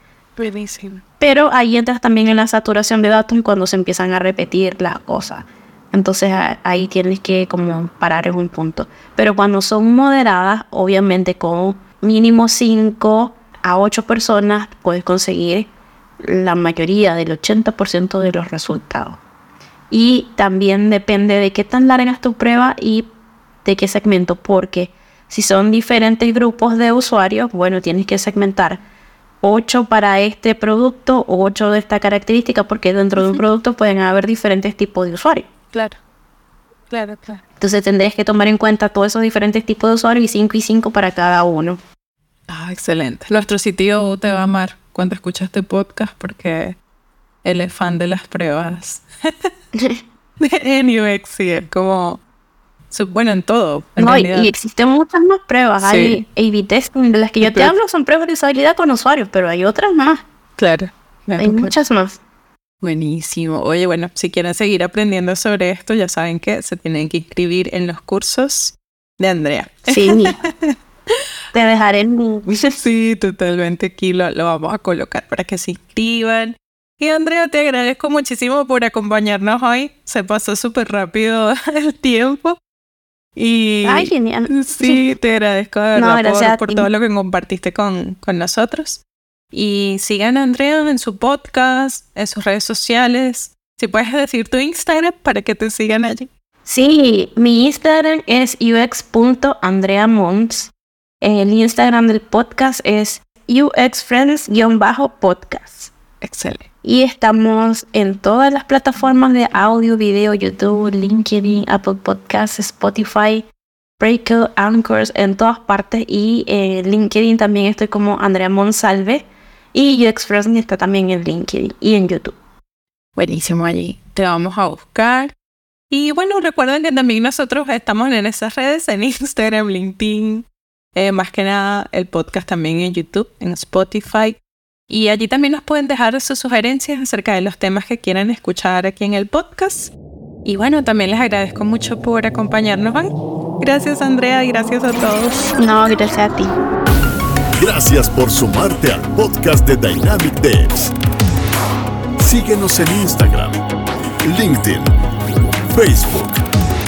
Buenísimo. Pero ahí entras también en la saturación de datos y cuando se empiezan a repetir las cosas. Entonces ahí tienes que como parar en un punto. Pero cuando son moderadas, obviamente con mínimo 5 a 8 personas puedes conseguir la mayoría del 80% de los resultados. Y también depende de qué tan larga es tu prueba y de qué segmento, porque si son diferentes grupos de usuarios, bueno, tienes que segmentar 8 para este producto o 8 de esta característica, porque dentro de un producto pueden haber diferentes tipos de usuarios. Claro. Claro, claro. Entonces tendrías que tomar en cuenta todos esos diferentes tipos de usuarios y 5 y 5 para cada uno. Ah, excelente. Nuestro sitio te va a amar cuando escuchas este podcast porque él es fan de las pruebas en UX y es como Bueno, en todo. no, y, existen muchas más pruebas. Hay A-B testing. De las que yo te hablo son pruebas de usabilidad con usuarios, pero hay otras más. Claro. hay muchas más. Buenísimo. Oye, bueno, si quieren seguir aprendiendo sobre esto, ya saben que se tienen que inscribir en los cursos de Andrea. Sí. Te dejaré el Sí, totalmente. Aquí lo, lo vamos a colocar para que se inscriban. Y Andrea, te agradezco muchísimo por acompañarnos hoy. Se pasó súper rápido el tiempo. Y Ay, genial. Sí, te agradezco de verdad por, todo lo que compartiste con, con nosotros. Y sigan a Andrea en su podcast, en sus redes sociales. Si puedes decir tu Instagram para que te sigan allí. Sí, mi Instagram es ux.andreamons. El Instagram del podcast es uxfriends-podcast. Excelente. Y estamos en todas las plataformas de audio, video, YouTube, LinkedIn, Apple Podcasts, Spotify, Breaker, Anchors, en todas partes. Y en LinkedIn también estoy como Andrea Monsalve. Y UX está también en LinkedIn y en YouTube. Buenísimo allí. Te vamos a buscar. Y bueno, recuerden que también nosotros estamos en esas redes, en Instagram, LinkedIn, eh, más que nada el podcast también en YouTube, en Spotify y allí también nos pueden dejar sus sugerencias acerca de los temas que quieran escuchar aquí en el podcast. Y bueno, también les agradezco mucho por acompañarnos. Gracias Andrea y gracias a todos. No, gracias a ti. Gracias por sumarte al podcast de Dynamic Devs. Síguenos en Instagram, LinkedIn, Facebook,